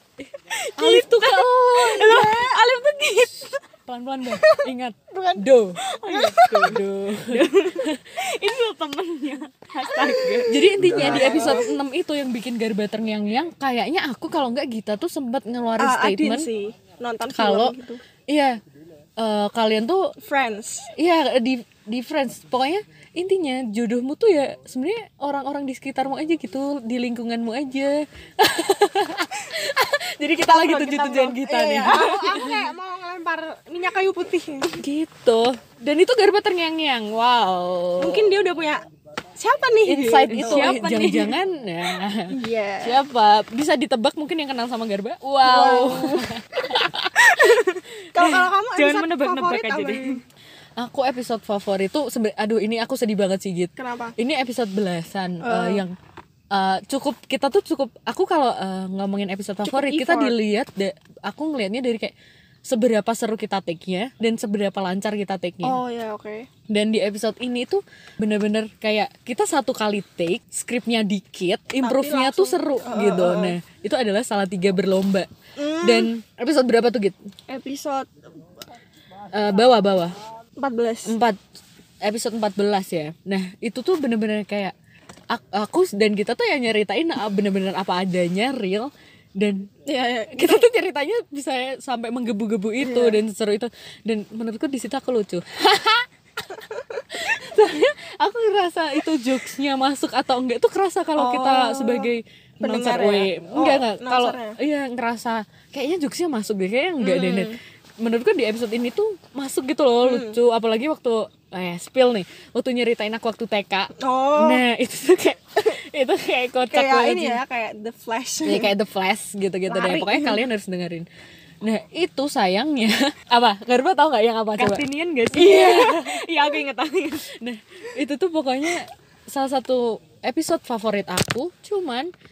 Gitu kan. Loh, Alif tuh gitu Pelan-pelan bah. Ingat. Bukan. Do. Do. Do. ini loh temennya astaga Jadi intinya di episode 6 itu yang bikin Garba terngiang-ngiang kayaknya aku kalau nggak Gita tuh sempat ngeluarin Ah, Adin statement sih nonton film kalau gitu iya eh, kalian tuh Friends Iya di di Friends pokoknya intinya jodohmu tuh ya sebenarnya orang-orang di sekitarmu aja gitu di lingkunganmu aja jadi kita lagi tujuan-tujuan kita Iya, nih aku, aku kayak mau ngelempar minyak kayu putih gitu dan itu Garba terngiang-ngiang wow mungkin dia udah punya siapa nih insight itu Gitu. eh, jangan-jangan ya. iya siapa bisa ditebak mungkin yang kenal sama Garba wow kalau kalau kamu Jangan episode menebak-nebak favorit aja apa deh. nih? aku episode favorit tuh sebe- aduh ini aku sedih banget sih Git kenapa Ini episode belasan eh, yang eh, cukup kita tuh cukup aku kalau eh, ngomongin episode favorit kita effort. dilihat da- aku ngelihatnya dari kayak seberapa seru kita take-nya dan seberapa lancar kita take-nya. oh ya oke Dan di episode ini tuh bener-bener kayak kita satu kali take, skripnya dikit, improve-nya tuh seru gitu. Nah, itu adalah salah tiga berlomba. Hmm. Dan episode berapa tuh Git? episode Eh, bawah-bawah. 14 empat episode 14 ya. Nah, itu tuh bener-bener kayak ak- aku dan kita tuh yang nyeritain ah, bener-bener apa adanya real dan Iya, iya. kita tuh ceritanya bisa sampai menggebu-gebu itu dan seru itu dan menurutku di situ aku lucu. Soalnya aku ngerasa itu jokesnya masuk atau enggak tuh kerasa kalau kita sebagai Oh, Pendengar pendengar ya? enggak Oh, enggak kalau announcer ya? iya ngerasa kayaknya jokesnya masuk deh kayaknya enggak deh Hmm. Net. menurutku di episode ini tuh masuk gitu loh lucu apalagi waktu eh spill nih waktu nyeritain aku waktu TK Oh. nah itu tuh kayak itu kayak kocak kayak banget ini sih. ya kayak The Flash Ya, kayak The Flash gitu-gitu deh Lari. pokoknya kalian harus dengerin nah itu sayangnya apa Garba tahu nggak yang apa coba Kartinian gak sih iya iya aku inget aku inget. nah itu tuh pokoknya salah satu episode favorit aku cuman